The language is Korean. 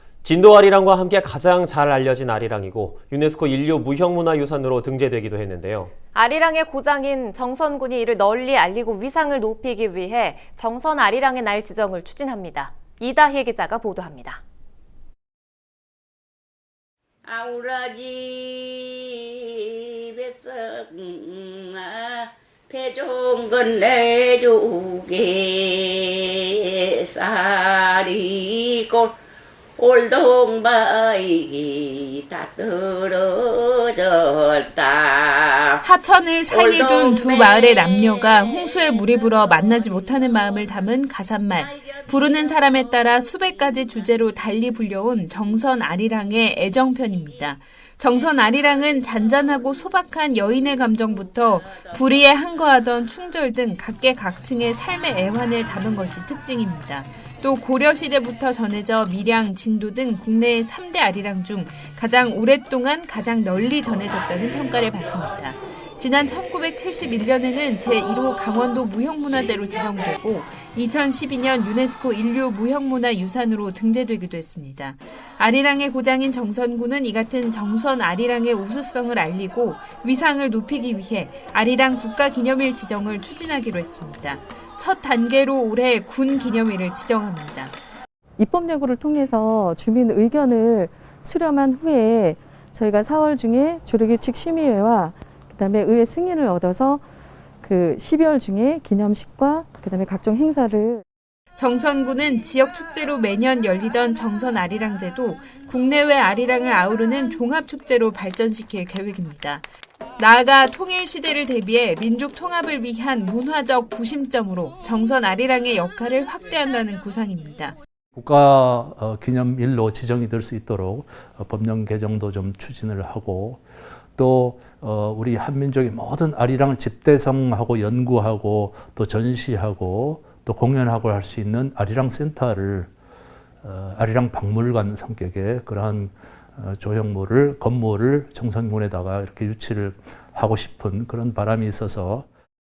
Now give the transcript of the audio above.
진도 아리랑과 함께 가장 잘 알려진 아리랑이고 유네스코 인류 무형문화유산으로 등재되기도 했는데요. 아리랑의 고장인 정선군이 이를 널리 알리고 위상을 높이기 위해 정선 아리랑의 날 지정을 추진합니다. 이다희 기자가 보도합니다. 아우라지 뱃썩마 배 좋은 건 내주게 쌀이 꼴 올동바이 다 떨어졌다 하천을 산이 둔두 마을의 남녀가 홍수에 물이 불어 만나지 못하는 마음을 담은 가사말. 부르는 사람에 따라 수백 가지 주제로 달리 불려온 정선 아리랑의 애정편입니다. 정선 아리랑은 잔잔하고 소박한 여인의 감정부터 불의에 항거하던 충절 등 각계각층의 삶의 애환을 담은 것이 특징입니다. 또 고려시대부터 전해져 밀양, 진도 등 국내의 3대 아리랑 중 가장 오랫동안 가장 널리 전해졌다는 평가를 받습니다. 지난 1971년에는 제1호 강원도 무형문화재로 지정되고 2012년 유네스코 인류 무형문화유산으로 등재되기도 했습니다. 아리랑의 고장인 정선군은 이 같은 정선 아리랑의 우수성을 알리고 위상을 높이기 위해 아리랑 국가기념일 지정을 추진하기로 했습니다. 첫 단계로 올해 군 기념일을 지정합니다. 입법 예고를 통해서 주민 의견을 수렴한 후에 저희가 4월 중에 조례규칙 심의회와 그다음에 의회 승인을 얻어서 그 12월 중에 기념식과 그다음에 각종 행사를 정선군은 지역 축제로 매년 열리던 정선 아리랑제도 국내외 아리랑을 아우르는 종합 축제로 발전시킬 계획입니다. 나아가 통일 시대를 대비해 민족 통합을 위한 문화적 구심점으로 정선 아리랑의 역할을 확대한다는 구상입니다. 국가 어, 기념일로 지정이 될 수 있도록 어, 법령 개정도 좀 추진을 하고 또 어, 우리 한민족의 모든 아리랑을 집대성하고 연구하고 또 전시하고 또 공연하고 할 수 있는 아리랑 센터를 어, 아리랑 박물관 성격의 그러한 어, 조형물을 건물을 정선군에다가 이렇게 유치를 하고 싶은 그런 바람이 있어서